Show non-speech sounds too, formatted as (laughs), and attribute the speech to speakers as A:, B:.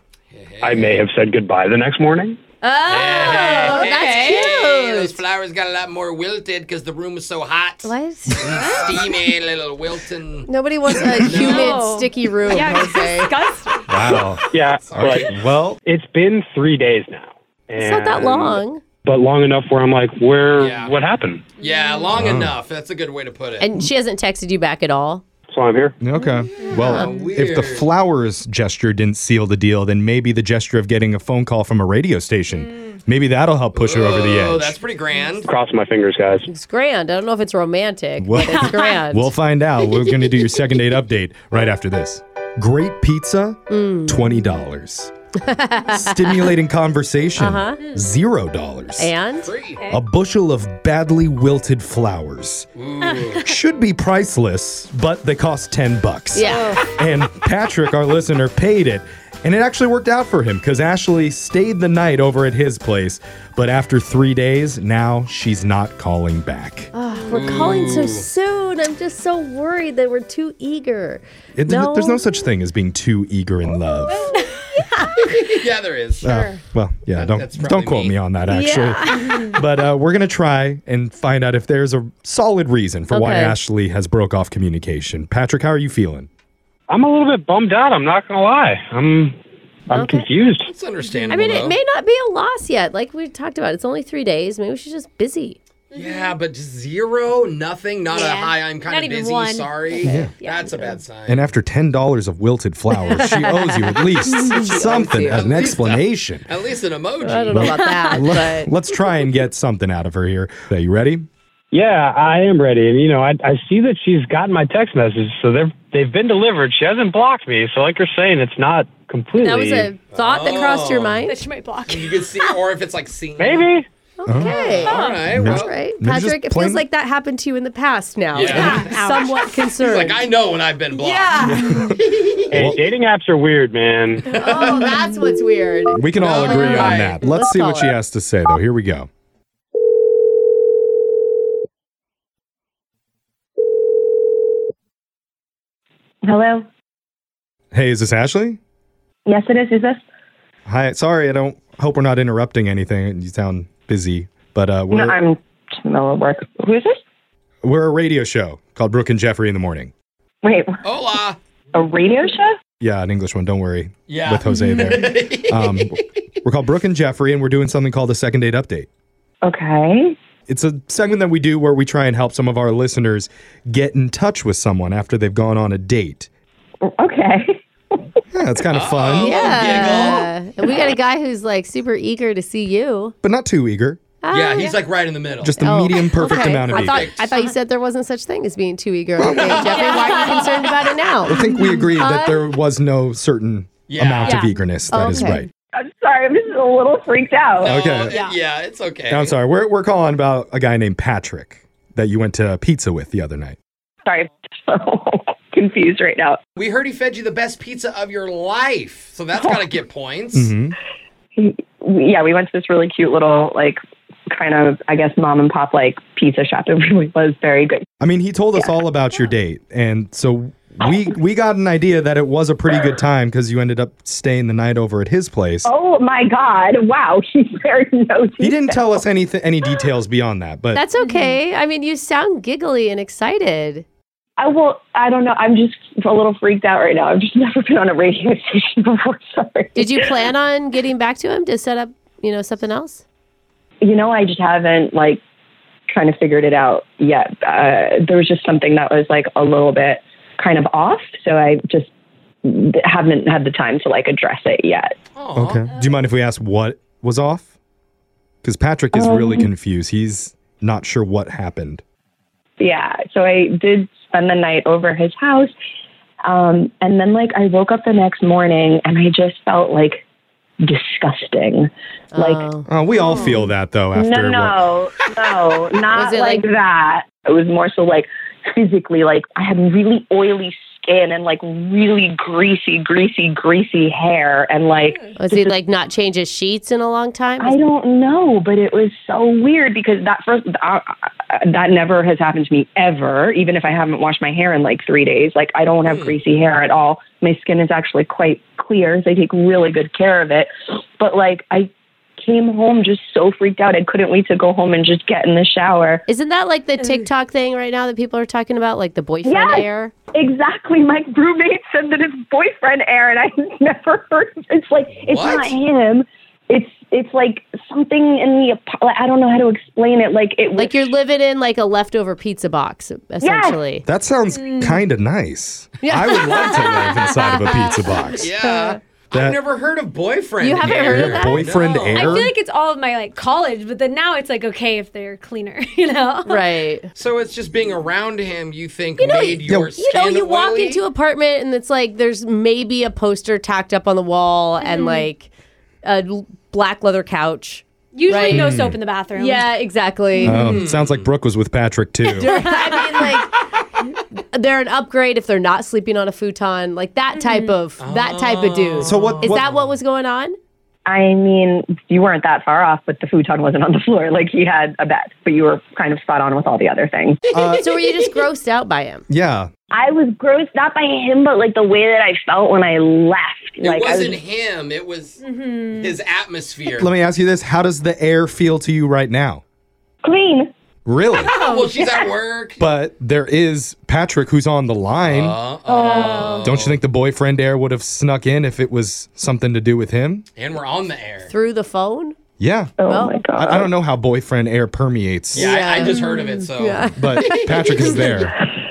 A: I may have said goodbye the next morning.
B: oh, that's
C: Hey, those
B: cute.
C: flowers got a lot more wilted because the room was so hot.
B: Why is-
C: Steamy little wilting.
B: (laughs) Nobody wants (laughs) a humid,
D: No.
B: sticky room.
D: Yeah, it's
B: Jose.
D: disgusting.
E: Wow.
A: Yeah, but
E: Okay, Well,
A: it's been three days now.
B: It's not that
A: And-
B: long.
A: But long enough where I'm like, where,
C: Yeah.
A: what happened?
B: Mm.
C: Yeah, long enough. That's a good way to put it.
B: And she hasn't texted you back at all.
A: So I'm here.
E: okay. Well, if the
C: Weird.
E: flowers gesture didn't seal the deal, then maybe the gesture of getting a phone call from a radio station, maybe that'll help push her over the
C: Oh,
E: edge.
C: that's pretty grand.
A: Crossing my fingers, guys.
B: It's grand. I don't know if it's romantic,
E: Well-
B: but it's grand.
E: We'll find out. We're going to do your second date update right after this. Great pizza, $20. Stimulating conversation, $0.
B: and
C: Free.
E: a bushel of badly wilted flowers. (laughs) Should be priceless, but they cost 10 bucks.
B: yeah,
E: (laughs) And Patrick, our listener, paid it. And it actually worked out for him because Ashley stayed the night over at his place. But after three days, now she's not calling back.
B: we're calling so soon. I'm just so worried that we're too eager.
E: It- There's no such thing as being too eager in love.
C: Yeah, there is.
E: Uh, well, yeah,
C: that's
E: don't
C: probably
E: don't quote me.
C: me.
E: on that actually. (laughs)
B: (laughs)
E: but uh, we're gonna try and find out if there's a solid reason for why
B: Okay.
E: Ashley has broke off communication. Patrick, how are you feeling?
A: I'm a little bit bummed out. I'm not going to lie. I'm, I'm confused.
C: It's understandable.
B: I mean,
C: though.
B: it may not be a loss yet. Like we talked about, it's only three days. Maybe she's just busy.
C: Yeah, but just zero, nothing, not a
D: Yeah.
C: hi, I'm kind
D: Not
C: of
D: even
C: busy,
D: one.
C: sorry.
D: Yeah.
C: That's a bad sign.
E: And after ten dollars of wilted flowers,
B: (laughs)
E: she owes you at least something,
B: you.
E: an explanation.
C: At least an emoji.
B: I don't know
E: (laughs)
B: about that, but
E: Let's try and get something out of her here. Are you ready?
A: Yeah, I am ready. And, you know, I, I see that she's gotten my text message. So they're, they've been delivered. She hasn't blocked me. So, like you're saying, it's not completely.
B: that was a thought that crossed your
C: Oh.
D: That
B: mind.
D: she might block.
C: You can see, or if it's like seen.
A: Maybe.
B: Okay.
C: All right. Well,
B: All right,
E: Maybe just
B: Patrick. It
E: plain-
B: feels like that happened to you in the past now.
C: Yeah.
B: and I'm somewhat concerned.
C: Like, I know when I've been blocked.
A: Hey, dating apps are weird, man.
B: (laughs) oh, that's what's weird.
E: We can all
C: No.
E: agree on
C: Right.
E: that. Let's,
B: Let's
E: see what
B: call
E: she
B: her.
E: has to say though. Here we go.
F: Hello.
E: Hey, is this Ashley?
F: Yes, it is. Is this?
E: Hi. Sorry, I don't hope we're not interrupting anything. You sound busy, but uh, we're
F: No, I'm in the middle of work. Who is this?
E: We're a radio show called Brooke and Jeffrey in the Morning.
F: Wait,
C: Hola.
F: a radio show?
E: Yeah, an English one. Don't worry.
C: Yeah.
E: With Jose
C: (laughs)
E: there.
B: (laughs)
E: um, we're called Brooke and Jeffrey, and we're doing something called a second date update.
F: Okay.
E: It's a segment that we do where we try and help some of our listeners get in touch with someone after they've gone on a date.
F: Okay. (laughs)
E: Yeah, it's kind of fun,
B: Oh. Yeah. And we got a guy who's like super eager to see you.
E: but not too eager.
B: Uh,
C: yeah, he's like right in the middle.
E: Just the
B: Oh, (laughs)
E: medium perfect
B: okay.
E: amount of
B: I
E: eager.
B: thought, I thought you said there wasn't such thing as being too eager. Okay, Jeffrey, why are you concerned about
E: I
B: it now?
E: think
B: (laughs)
E: we agreed
B: Uh,
E: that there was no certain
C: Yeah.
E: amount of
D: Yeah.
E: eagerness. That is
B: Okay.
E: right.
F: I'm sorry. I'm just a little freaked out.
C: Oh,
E: okay.
C: Yeah. it's okay.
E: I'm sorry. We're, we're calling about a guy named Patrick that you went to pizza with the other night.
F: Sorry. (laughs) I'm so confused right now.
C: We heard he fed you the best pizza of your life. So that's got to get points.
E: Mm-hmm.
F: Yeah, we went to this really cute little, like, kind of, I guess, mom and pop, like, pizza shop. (laughs) It really was very good.
E: I mean, he told us all about your date, and so we we got an idea that it was a pretty good time because you ended up staying the night over at his place.
F: Oh, my God. Wow. (laughs) She's very nosy.
E: He didn't tell us anything, any details beyond that, but
B: That's okay. I mean, you sound giggly and excited.
F: I will, I don't know. I'm just a little freaked out right now. I've just (laughs) never been on a radio station before. Sorry.
B: Did you plan on getting back to him to set up, you know, something else?
F: you know, I just haven't like kind of figured it out yet. Uh, there was just something that was like a little bit kind of off, so I just haven't had the time to like address it yet.
C: Aw.
E: okay. Do you mind if we ask what was off? Because Patrick is really confused. He's not sure what happened.
F: Yeah, so I did spend the night over his house, um, and then like I woke up the next morning and I just felt like disgusting. Like
B: Oh.
E: Oh, we all feel that though after
F: no, no, no, not
B: Was it
F: like,
B: like-
F: that. It was more so like physically, like I had really oily skin and like really greasy, greasy, greasy hair, and like
B: Was he like not change his sheets in a long time?
F: I don't know, but it was so weird because that first I, I, that never has happened to me ever. Even if I haven't washed my hair in like three days, like I don't
B: Hmm.
F: have greasy hair at all. My skin is actually quite clear. So I take really good care of it, but like I came home just so freaked out. I couldn't wait to go home and just get in the shower.
B: Isn't that like the TikTok thing right now that people are talking about, like the boyfriend
F: Yes.
B: air?
F: Exactly, my roommate said that his boyfriend Aaron. I (laughs) never heard. It's like it's
C: What?
F: not him. It's it's like something in the ap- I don't know how to explain it. Like it was
B: Like you're living in like a leftover pizza box, essentially.
E: That sounds kind of nice. I would love to live inside of a pizza box.
C: Yeah.
E: That-
C: I've never heard of boyfriend.
B: Uh, You haven't
C: air.
B: heard of that?
E: Boyfriend
C: No.
E: air?
D: I feel like it's all of my like college, but then now it's like okay if they're cleaner, (laughs) you know?
B: Right.
C: So it's just being around him. You think made
B: You
C: your
B: know,
C: skin
B: you walk
C: oily?
B: into an apartment and it's like there's maybe a poster tacked up on the wall and like a l- black leather couch.
D: Usually
B: Right.
D: no soap in the bathroom.
B: Yeah, (laughs) exactly.
E: Oh, sounds like Brooke was with Patrick
B: (laughs)
E: too.
B: I mean, like they're an upgrade if they're not sleeping on a futon, like that type of that type of dude.
E: So what-
B: is
E: what-
B: that? What was going on?
F: I mean, you weren't that far off, but the futon wasn't on the floor. Like he had a bed, but you were kind of spot on with all the other things.
E: Uh,
B: so were you just grossed out by him?
E: yeah.
F: I was grossed not by him, but like the way that I felt when I left.
C: It
F: like
C: wasn't
F: I was,
C: him. It was
B: Mm-hmm.
C: his atmosphere.
E: Let me ask you this: How does the air feel to you right now?
F: clean.
E: Really?
C: Oh, well, she's
B: (laughs)
C: at work.
E: (laughs) but there is Patrick who's on the line.
C: Uh-oh.
B: Oh.
E: Don't you think the boyfriend air would have snuck in if it was something to do with him?
C: And we're on the air.
B: Through the phone?
E: Yeah.
F: Oh
B: Well,
F: my god.
E: I, I don't know how boyfriend air permeates,
C: Yeah, I, I
B: Yeah.
C: just heard of it. So
B: (laughs)
E: but Patrick is there.